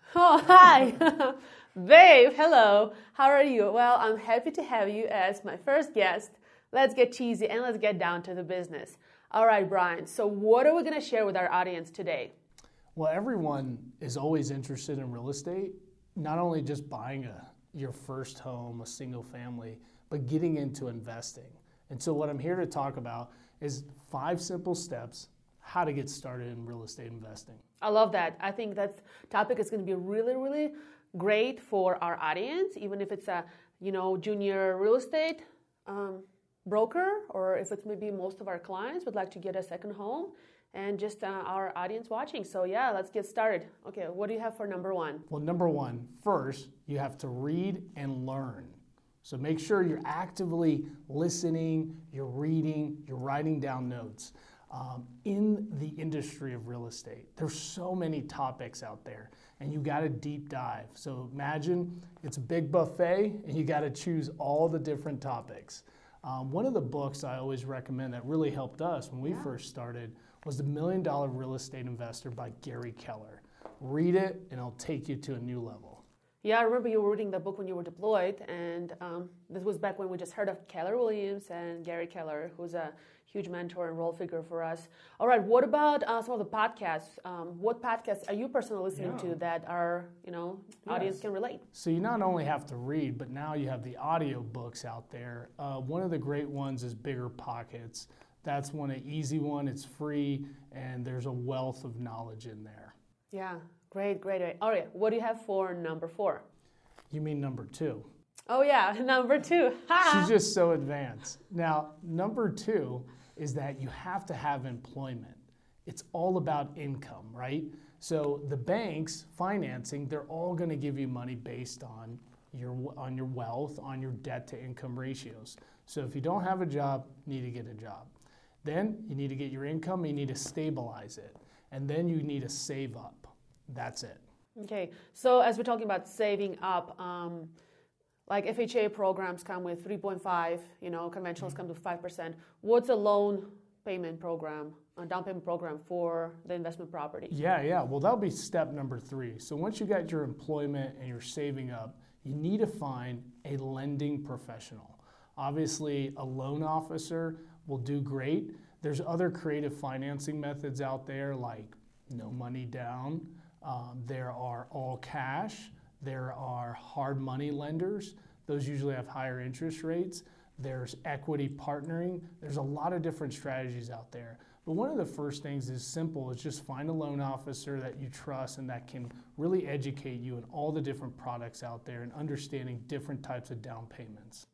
Oh, hi. Babe, hello. How are you? Well, I'm happy to have you as my first guest. Let's get cheesy and let's get down to the business. All right, Brian. So, what are we going to share with our audience today? Well, everyone is always interested in real estate, not only just buying a, your first home, a single family, but getting into investing. And so, what I'm here to talk about is five simple steps how to get started in real estate investing. I love that. I think that topic is going to be really, really great for our audience, even if it's a you know junior real estate um, broker, or if it's maybe most of our clients would like to get a second home, and just uh, our audience watching. So yeah, let's get started. Okay, what do you have for number one? Well, number one, first you have to read and learn. So make sure you're actively listening, you're reading, you're writing down notes um, in the industry of real estate. There's so many topics out there, and you got to deep dive. So imagine it's a big buffet, and you got to choose all the different topics. Um, one of the books I always recommend that really helped us when we yeah. first started was The Million Dollar Real Estate Investor by Gary Keller. Read it, and it'll take you to a new level. Yeah, I remember you were reading the book when you were deployed, and um, this was back when we just heard of Keller Williams and Gary Keller, who's a huge mentor and role figure for us. All right, what about uh, some of the podcasts? Um, what podcasts are you personally listening yeah. to that our you know yes. audience can relate? So you not only have to read, but now you have the audio books out there. Uh, one of the great ones is Bigger Pockets. That's one an easy one. It's free, and there's a wealth of knowledge in there. Yeah, great, great, great. Right, what do you have for number four? You mean number two? Oh yeah, number two. She's just so advanced. Now, number two is that you have to have employment. It's all about income, right? So the banks financing, they're all going to give you money based on your on your wealth, on your debt to income ratios. So if you don't have a job, you need to get a job. Then you need to get your income, you need to stabilize it. And then you need to save up. That's it. Okay. So as we're talking about saving up, um, like FHA programs come with 3.5, you know, conventionals mm-hmm. come to 5%. What's a loan payment program, a down payment program for the investment property? Yeah, yeah. Well, that'll be step number three. So once you got your employment and you're saving up, you need to find a lending professional. Obviously, a loan officer will do great. There's other creative financing methods out there like no money down. Um, there are all cash. There are hard money lenders, those usually have higher interest rates. There's equity partnering. There's a lot of different strategies out there. But one of the first things is simple is just find a loan officer that you trust and that can really educate you in all the different products out there and understanding different types of down payments.